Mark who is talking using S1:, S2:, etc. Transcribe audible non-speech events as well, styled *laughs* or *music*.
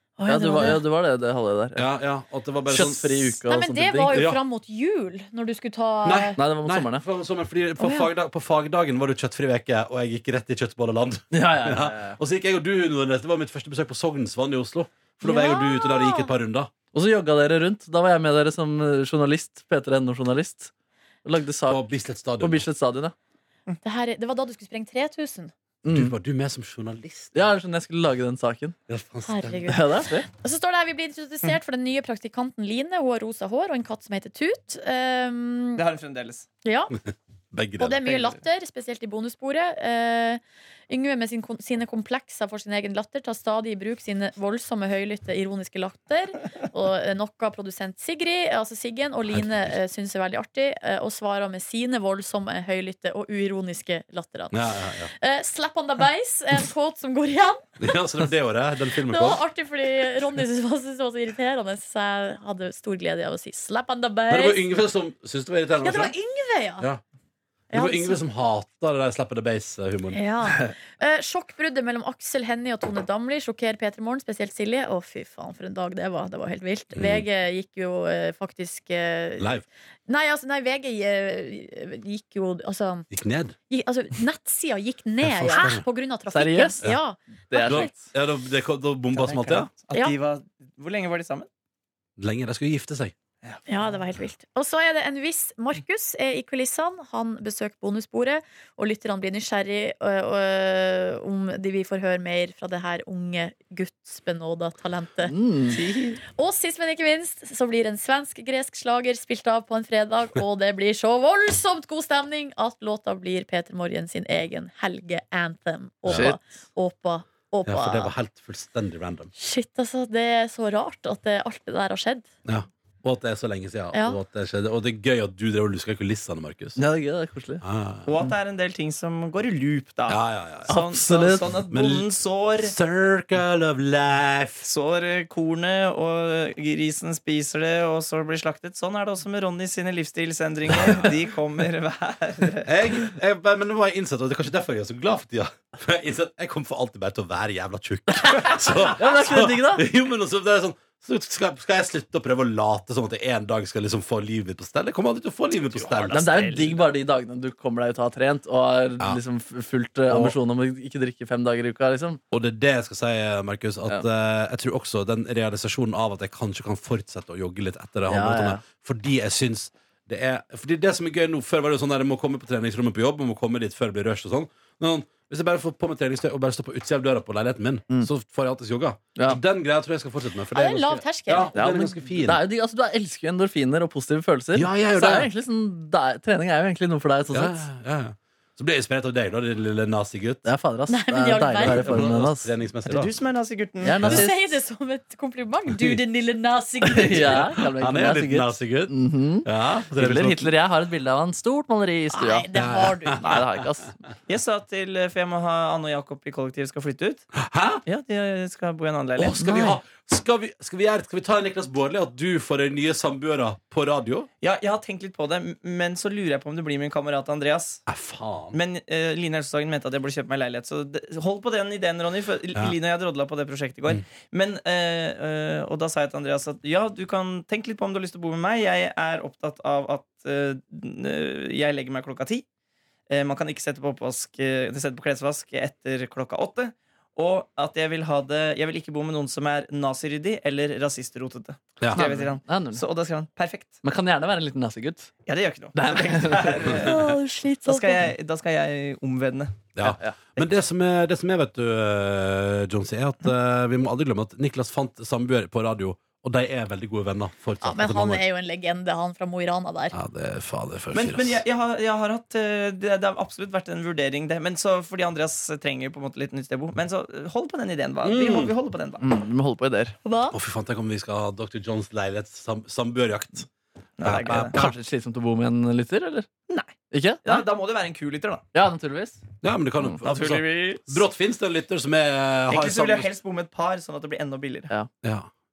S1: Å,
S2: Ja,
S1: ja,
S2: du
S1: det var
S2: var, ja,
S1: det.
S2: du var det det halvåret der. Ja.
S3: Ja, ja, at det var bare sånn
S2: Kjøttfri uke og
S1: Nei, men
S2: sånne
S1: det
S2: ting.
S1: var
S3: Ja.
S1: jo fram mot jul, når du skulle ta
S3: Nei.
S2: Nei, det var mot
S3: Nei,
S2: sommeren, ja.
S3: på sommeren, fordi på,
S1: Å, ja.
S3: fagda, på fagdagen var det jo kjøttfri uke, og jeg gikk rett i *laughs* kjøttbolleland.
S2: Ja, ja, ja,
S3: Ja.
S2: ja.
S3: Og så gikk jeg og du Nordnes, Det var mitt første besøk på Sognsvann i Oslo. For da var jeg og du ute der og gikk et par runder.
S2: Og så jogga dere rundt. Da var jeg med dere som eh, journalist. P3NO-journalist. Og lagde sak
S3: På Bislett
S2: på
S3: Stadion.
S2: Bislett Stadion, ja.
S1: Det, her, er- det var da du skulle sprenge 3000.
S3: Du,
S2: Mm.
S3: var du med som journalist?
S2: Ja, skjønner, jeg skulle lage den saken. *laughs*
S3: Ja, faen, stemmer.
S1: Herregud.
S2: Ja, det er artig.
S1: Og så står det her vi blir introdusert for den nye praktikanten Line. Hun har rosa hår og en katt som heter Tut. Um,
S4: Det har hun fremdeles.
S1: ja.
S3: Begge
S1: Og det
S3: deler.
S1: er mye latter, spesielt i bonussporet. Eh, Yngve med sin, kon- sine komplekser for sin egen latter tar stadig i bruk sine voldsomme, høylytte, ironiske latter. Og eh, noe av produsent Sigrid, eh, altså Siggen, og Line eh, syns er veldig artig, eh, og svarer med sine voldsomme, høylytte og uironiske latterene.
S3: Ja, ja, *laughs* ja.
S1: Eh, Slap on the base er en kåt som går igjen.
S3: ja, så det var det året den filmen
S1: Det
S3: kom.
S1: var artig fordi Ronny syntes det var- syntes det var så irriterende, så jeg hadde stor glede av å si slap on the
S3: Men det var
S1: base.
S3: Yngve som syntes det var irriterende.
S1: Ja, det var Yngve, ja.
S3: Ja. Det var
S1: Ja,
S3: Yngve
S1: så-
S3: som hata det der slapp the base-humoren. *laughs*
S1: Ja. Eh, sjokkbruddet mellom Aksel Hennie og Tone Damli sjokkerer P3 Morgen, spesielt Silje. Å, fy faen, for en dag det var. Det var helt vilt.
S3: Mm.
S1: VG gikk jo eh, faktisk eh,
S3: Live.
S1: Nei, altså, nei, VG eh, gikk jo Altså,
S3: Gikk ned.
S1: gikk, altså nettsida gikk ned
S3: forstår
S1: ja,
S3: det.
S1: på grunn av trafikken.
S2: Seriøst?
S1: Ja.
S2: Det er
S3: Da,
S2: sant.
S3: ja, da, det, kom- da bomba som alltid. Ja.
S4: At
S1: Ja.
S4: de var, hvor lenge var de sammen?
S3: Lenge. De skulle gifte seg.
S1: Ja, det var helt vilt. Og så er det en viss Markus er i kulissene. Han besøker bonusbordet, og lytterne blir nysgjerrig ø, ø, om de vi får høre mer fra det her unge gudsbenåda talentet.
S2: Mm.
S1: Og sist, men ikke minst, så blir en svensk-gresk slager spilt av på en fredag, og det blir så voldsomt god stemning at låta blir Peter Morgen sin egen helge-anthem. Åpa,
S2: Shit.
S1: åpa, åpa.
S3: Ja, for det var helt fullstendig random.
S1: Shit, altså. Det er så rart at det, alt det der har skjedd.
S3: Ja. Og at det er så lenge siden.
S1: Ja.
S3: Og, at det skjedde. og det er gøy at du drev og luska i kulissene, Markus.
S2: Ja, det er gøy. Det er koselig.
S3: Ah.
S4: Og at det er en del ting som går i loop, da.
S3: Ja, ja, ja.
S4: Sånn, sånn,
S2: Absolutt.
S4: sånn at
S3: Men-
S4: bonden sår,
S3: Circle of life.
S4: sår eh, kornet, og grisen spiser det, og så blir slaktet. Sånn er det også med Ronny sine *laughs* livsstilsendringer. De kommer hver
S3: Jeg, jeg, men nå har jeg innsett, og det er kanskje derfor jeg er så glad for tida. For jeg, har innsett, jeg kommer for alltid bare til å være jævla
S2: *laughs*
S3: tjukk. Så,
S2: Ja, men det er ikke det digg, da?
S3: *laughs* jo, men også, det er sånn så skal, skal jeg slutte å prøve å late som at jeg en dag skal liksom få livet mitt på stell? Jeg kommer aldri til å få livet mitt på stell.
S2: Nei, men det er jo digg bare de dagene du kommer deg ut og har trent og har
S3: Ja.
S2: liksom f- fulgt eh,
S3: Og-
S2: ambisjonen om å ikke drikke fem dager i uka. liksom
S3: Og det er det jeg skal si, Markus. At eh, jeg tror også den realisasjonen av at jeg kanskje kan fortsette å jogge litt etter det
S2: Ja,
S3: halvmaratonet,
S2: ja.
S3: fordi jeg syns det er Fordi det som er gøy nå Før var det jo sånn der jeg må komme på treningsrommet på jobb, jeg må komme dit før det blir rush og sånn. Men hvis jeg bare får på meg treningstøy og bare står på utsida av døra på leiligheten min, så får jeg alltid jogga.
S2: Mm. Ja.
S3: Så Den greia tror jeg jeg skal fortsette med. For
S1: Ja, det er
S3: ganske-
S1: lav terskel.
S3: Ja,
S2: Ja,
S3: den
S2: men
S3: er ganske fin.
S2: Det er jo digg, altså Du elsker jo endorfiner og positive følelser.
S3: Ja, jeg gjør
S2: så er jo
S3: det.
S2: egentlig sånn, det er, trening er jo egentlig noe for deg. sånn
S3: ja,
S2: sett
S3: ja, ja. Så ble jeg inspirert av deg, da, din lille nazigutt.
S2: Det er fader, ass.
S1: Nei, men
S2: det
S1: i
S2: er
S1: all
S2: deilig å være i
S3: *laughs* Ja,
S2: formen ass.
S3: Treningsmessig,
S4: Er det
S3: da.
S4: du som er nazigutten?
S2: Jeg er
S1: Du
S2: nazist.
S1: sier det som et kompliment. Du, din lille *laughs* nazi-gutt.
S2: Ja, jævla
S3: Han er litt nazigutt.
S2: nazigut. Mhm.
S3: Ja, så det er
S2: Hitler,
S3: liksom-
S2: Hitler, jeg har et bilde av han. Stort maleri i stua.
S1: Nei, det har du.
S2: Nei, det har jeg ikke, ass.
S4: Jeg sa til eh, For jeg må ha Anne og Jakob i kollektiv skal flytte ut.
S3: Hæ?
S4: Ja, de eh, skal bo i en annen
S3: Å,
S4: leilighet.
S3: skal, vi ha, skal, vi, skal, vi gjøre, skal vi ta en Niklas Bårdli at du får deg nye samboere på radio?
S4: Ja, jeg har tenkt litt på det, m- men så lurer jeg på om det blir min kamerat Andreas.
S3: Nei, faen.
S4: Men eh, Line Elsesagen mente at jeg burde kjøpe meg leilighet, så det, hold på den ideen, Ronny. For
S3: Ja.
S4: Line og jeg drodla på det prosjektet i går. Men, eh, eh, og da sa jeg til Andreas at ja, du kan tenke litt på om du har lyst til å bo med meg. Jeg er opptatt av at eh, n- eh, jeg legger meg klokka ti. Eh, man kan ikke sette på, oppvask, eh, sette på klesvask etter klokka åtte. Og at jeg vil, ha det, jeg vil ikke bo med noen som er naziryddig eller rasistrotete.
S3: Ja.
S4: Skrev jeg til han.
S2: Nei, nei, nei.
S4: Mm. Så, og da skrev han perfekt.
S2: Man kan gjerne være en liten nazigut.
S4: Ja, det gjør ikke noe.
S2: Nei, men- *laughs*
S4: Da
S1: Å, slitsomt.
S4: skal jeg, da skal jeg omvende.
S3: Ja. Men det som er, det som er vet du, eh, Jonesy, er at eh, vi må aldri glemme at Niklas fant samboer på radio, og de er veldig gode venner. Fortsatt,
S1: Ja, men
S3: etter
S1: han
S3: mange år.
S1: er jo en legende, han fra Mo i Rana der.
S3: Ja, det er fader for
S4: Men,
S3: fyr,
S4: men jeg,
S3: ass.
S4: jeg, har, jeg har hatt eh, det, det har absolutt vært en vurdering, det. Men så, fordi Andreas trenger på en måte litt nytt sted å bo. Men så eh, hold på den ideen, hva. Vi, hold- vi holder på den, da.
S2: Mm, vi må holde på ideer.
S1: Hva?
S3: Å, fy faen, tenk om vi skal ha Dr. Johns leilighet-samboerjakt.
S4: Ja, det er gøy, det.
S2: Kanskje slitsomt å bo med en lytter, eller?
S4: Nei.
S2: Ikke?
S4: Ja, da må det være en kul lytter, da.
S2: Ja, naturligvis.
S3: Ja, men det kan jo
S2: Mm,
S3: altså, Brått fins det en lytter som er, eh, har
S4: Egentlig så vil jeg
S3: samboer-
S4: helst bo med et par, sånn at det blir enda billigere.
S3: ja.